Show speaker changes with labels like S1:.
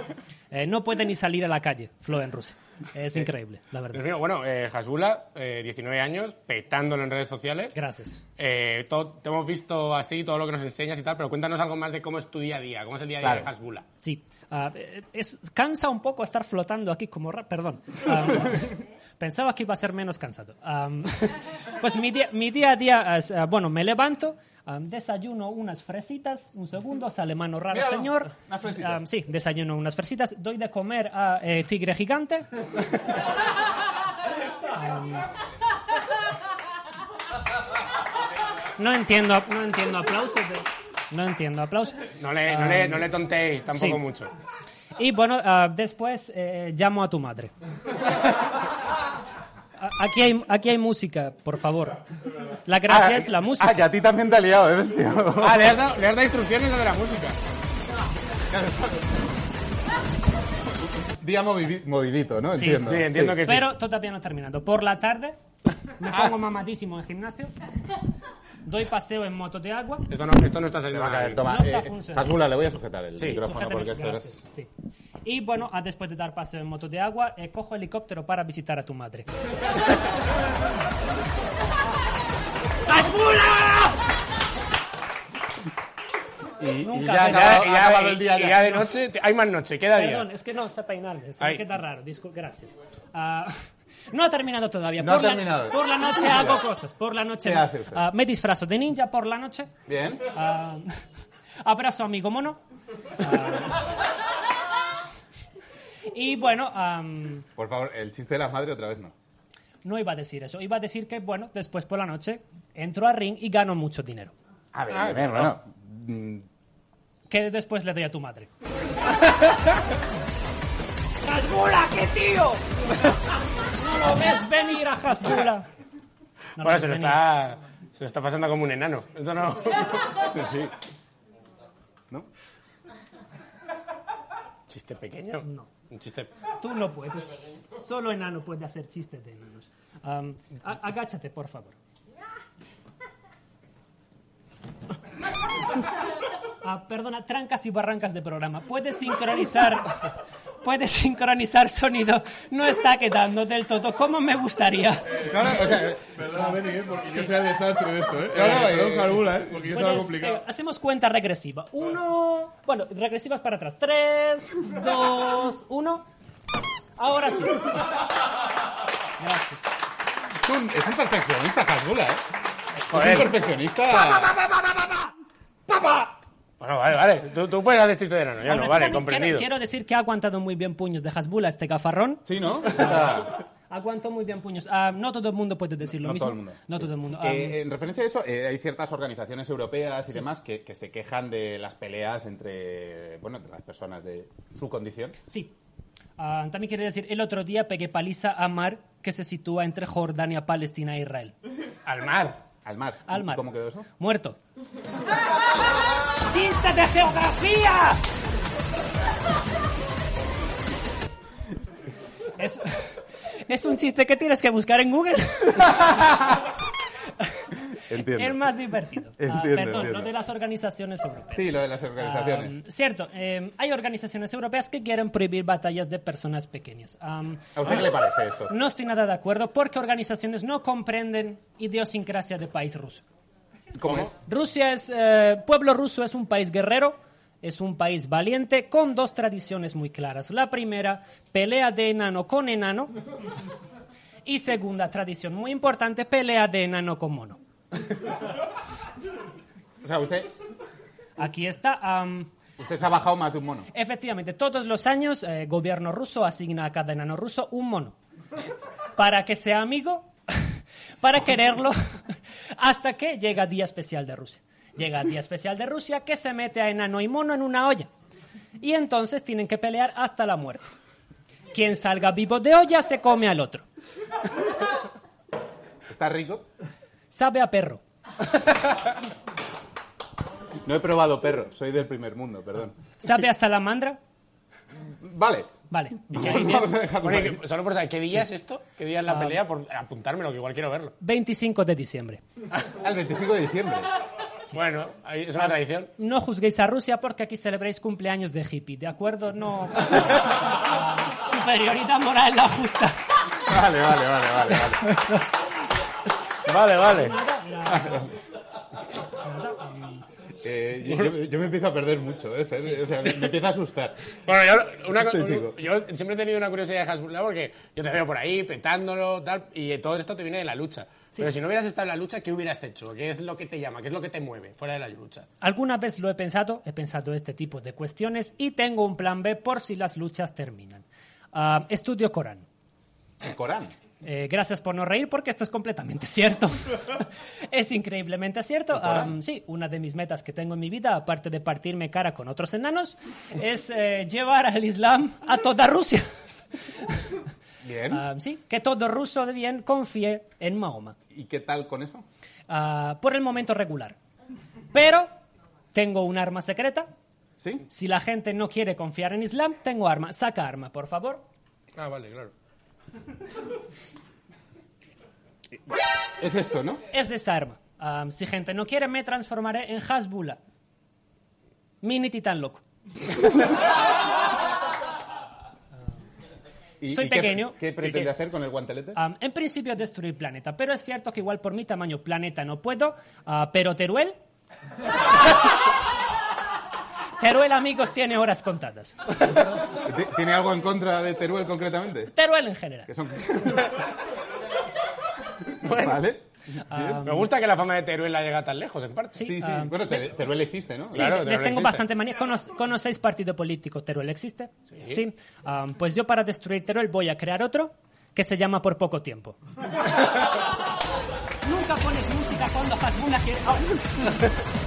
S1: Eh, no puede ni salir a la calle, Flo en Rusia.
S2: Eh,
S1: Es increíble, la
S2: Dios
S1: verdad.
S2: mío, bueno, eh, Hasbula, eh, 19 años, petándolo en redes sociales.
S1: Gracias.
S2: Eh, todo- te hemos visto así, todo lo que nos enseñas y tal, pero cuéntanos algo más de cómo es tu día a día, cómo es el día a día
S3: Claro.
S2: de Hasbula.
S1: Sí. Ah, eh, es, cansa un poco estar flotando aquí como... ra- Perdón. Ah, pensaba que iba a ser menos cansado. Ah, pues mi día, mi día a día es... ah, bueno, me levanto, ah, desayuno unas fresitas, un segundo, sale mano raro
S3: Míralo,
S1: señor.
S3: unas fresitas.
S1: Ah, sí, desayuno unas fresitas, doy de comer a eh, tigre gigante. Ah, no entiendo, no entiendo aplausos. de- No entiendo aplausos.
S2: No le, no le, no le tonteéis tampoco mucho.
S1: Y bueno, ah, después eh, llamo a tu madre. A- Aquí hay, aquí hay música, por favor. La gracia es la
S3: Ah,
S1: música.
S3: que a ti también te ha liado, ¿eh, tío?
S2: Ah, le has dado, le has dado instrucciones de la música.
S3: Día movivi- movidito, ¿no?
S1: Sí,
S3: entiendo.
S2: Sí, entiendo que sí.
S1: Pero todavía no he terminado. Por la tarde me
S3: Ah.
S1: pongo mamadísimo en gimnasio. Doy paseo en moto de agua.
S2: Esto no, esto no está
S3: Te
S2: saliendo
S3: va a
S2: nada
S3: caer,
S2: bien.
S3: toma.
S1: No está
S3: eh,
S1: funcionando.
S3: Hasbula, le voy a sujetar el
S2: Sí,
S3: micrófono
S1: Sujétame,
S3: porque esto
S1: gracias, sí. Y bueno, ah, después de dar paseo en moto de agua, eh, cojo helicóptero para visitar a tu madre.
S3: es... Y, y
S1: Nunca
S3: ya,
S1: había-
S3: acaba-
S2: y
S3: ha
S2: ya,
S3: acabado el día
S2: y
S3: ya.
S2: ya de noche, te- hay más noche, queda
S1: Perdón,
S2: día.
S1: es que no sé peinarme, se me
S2: Ay.
S1: queda raro. discul- gracias. Ah, no ha terminado todavía.
S3: No
S1: por
S3: ha
S1: la,
S3: terminado.
S1: Por la noche hago cosas. Por la noche
S3: ¿Qué hace usted?
S1: ah, me disfrazo de ninja por la noche.
S3: Bien.
S1: Ah, abrazo a amigo mono. Ah, y bueno, am,
S3: Por favor, el chiste de las madres otra vez no.
S1: no iba a decir eso. Iba a decir que, bueno, después por la noche entro a ring y gano mucho dinero.
S3: A ver, a ver, bueno.
S1: Que después le doy a tu madre. ¡Hasbula, qué tío! ¡No lo ves venir a Hasbula! No lo
S2: Bueno,
S1: ves
S2: se lo
S1: venir.
S2: está, se lo está pasando como un enano. Esto no.
S3: Sí. ¿No?
S2: Chiste pequeño.
S1: No.
S2: Un chiste.
S1: Tú no puedes. Solo enano puede hacer chistes de enanos. Am, a- agáchate, por favor. Ah, perdona, trancas y barrancas de programa. Puedes sincronizar. Puedes sincronizar sonido. No está quedando del todo como me gustaría.
S4: Eh, No, no, o sea, perdón, Benny, eh, porque yo sea el desastre de esto, ¿eh?
S3: No, no,
S4: Eh, perdón,
S3: eh,
S4: Jarula, ¿eh? Porque yo estaba
S1: Puedes,
S4: complicado.
S1: eh, hacemos cuenta regresiva. Uno. Bueno, regresivas para atrás. Tres, dos, uno. Ahora sí. Gracias.
S3: Es un, es un perfeccionista, Casbula, ¿eh? Es un
S2: ¡Papá,
S3: perfeccionista.
S2: Bueno, vale, vale. Tú, tú puedes hacer chiste de enano. Yo
S1: Aún
S2: no,
S1: así,
S2: vale,
S1: también
S2: comprendido.
S1: Quiero, quiero decir que ha aguantado muy bien puños de Hasbula este gafarrón.
S3: Sí, ¿no? O sea,
S1: Aguantó muy bien puños. Ah, no todo el mundo puede decir lo
S3: no
S1: mismo.
S3: todo el mundo.
S1: No todo el mundo. Ah,
S3: Eh, en referencia a eso, eh, hay ciertas organizaciones europeas y demás que, que se quejan de las peleas entre, bueno, entre las personas de su condición.
S1: sí. Ah, también quiere decir, el otro día pegué paliza a Mar, que se sitúa entre Jordania, Palestina e Israel.
S2: Al mar.
S3: Al mar.
S1: Al mar. Eh,
S3: ¿Cómo quedó eso?
S1: Muerto. ¡Chistes de geografía! Es, es un chiste que tienes que buscar en Google.
S3: Entiendo.
S1: Es más divertido. Ah,
S3: Entiendo,
S1: perdón,
S3: entiendo.
S1: lo de las organizaciones europeas.
S3: Sí, lo de las organizaciones.
S1: Am, cierto, eh, hay organizaciones europeas que quieren prohibir batallas de personas pequeñas. Am,
S3: ¿A usted qué le parece esto?
S1: no estoy nada de acuerdo porque organizaciones no comprenden idiosincrasia del país ruso.
S3: ¿Cómo es?
S1: Rusia es, eh, pueblo ruso es un país guerrero, es un país valiente con dos tradiciones muy claras. La primera, pelea de enano con enano. Y segunda tradición muy importante, pelea de enano con mono.
S3: O sea, usted,
S1: Aquí está. am,
S3: usted se ha bajado más de un mono.
S1: Efectivamente, todos los años el gobierno ruso asigna a cada enano ruso un mono para que sea amigo, para quererlo, hasta que llega Día Especial de Rusia. Llega Día Especial de Rusia que se mete a enano y mono en una olla. Y entonces tienen que pelear hasta la muerte. Quien salga vivo de olla se come al otro.
S3: ¿Está rico?
S1: Sabe a perro.
S3: No he probado perro, soy del primer mundo, perdón.
S1: Sabe a salamandra.
S3: Vale.
S1: Vale.
S3: Vamos a dejarlo
S2: Bueno, y
S3: ahí.
S2: que- solo por saber, ¿qué día es esto? ¿Qué día es
S1: Ah.
S2: la pelea? Por apuntármelo, que igual quiero verlo.
S1: 25 de diciembre.
S3: Al 25 de diciembre.
S2: Bueno, ahí- es
S1: Ah.
S2: una tradición.
S1: No juzguéis a Rusia porque aquí celebráis cumpleaños de hippie, ¿de acuerdo? No. Superioridad moral la justa.
S3: Vale, vale, vale, vale. vale.
S2: Vale, vale.
S3: Eh, yo, yo- yo me empiezo a perder mucho, ¿eh? o sea, me, me empieza a asustar.
S2: Bueno, yo, una
S3: Este
S2: co-
S3: chico.
S2: yo siempre he tenido una curiosidad de Hasbulla porque yo te veo por ahí petándolo, tal, y todo esto te viene de la lucha. Pero si no hubieras estado en la lucha, ¿qué hubieras hecho? ¿Qué es lo que te llama? ¿Qué es lo que te mueve fuera de la lucha?
S1: Alguna vez lo he pensado, he pensado este tipo de cuestiones y tengo un plan B por si las luchas terminan. Ah, estudio Corán.
S3: El Corán.
S1: Eh, gracias por no reír porque esto es completamente cierto. es increíblemente cierto. Am, sí, una de mis metas que tengo en mi vida, aparte de partirme cara con otros enanos, es eh, llevar al Islam a toda Rusia.
S3: Bien.
S1: Ah, sí, que todo ruso de bien confíe en Mahoma.
S3: ¿Y qué tal con eso?
S1: Ah, por el momento regular. Pero tengo un arma secreta.
S3: ¿Sí?
S1: Si la gente no quiere confiar en Islam, tengo arma. Saca arma, por favor.
S2: Ah, vale, claro.
S3: Es esto, ¿no?
S1: Es esta arma. Ah, si gente no quiere, me transformaré en Hasbula. Mini titán loco.
S3: ¿Y,
S1: Soy
S3: y qué-
S1: pequeño. Ah.
S3: ¿Qué, pretende
S1: Pequeño.
S3: hacer con el guantelete?
S1: Am, en principio destruir planeta, pero es cierto que igual por mi tamaño planeta no puedo, ah, pero Teruel... Teruel, amigos, tiene horas contadas.
S3: ¿Ti- ¿Tiene algo en contra de Teruel concretamente?
S1: Teruel en general.
S3: Que son...
S2: Bueno.
S3: ¿Vale?
S2: Me gusta que la fama de Teruel la llega tan lejos, en parte.
S1: Sí,
S3: Sí, sí.
S1: ah,
S3: Bueno, Ter- Teruel existe, ¿no?
S1: Sí,
S2: Claro,
S1: les
S2: Teruel
S1: tengo
S2: existe.
S1: bastante manía. Cono- ¿Conocéis partido político Teruel? ¿Existe? Sí. Am, pues yo para destruir Teruel voy a crear otro que se llama Por Poco Tiempo. Nunca pones música cuando Hasbula quiere...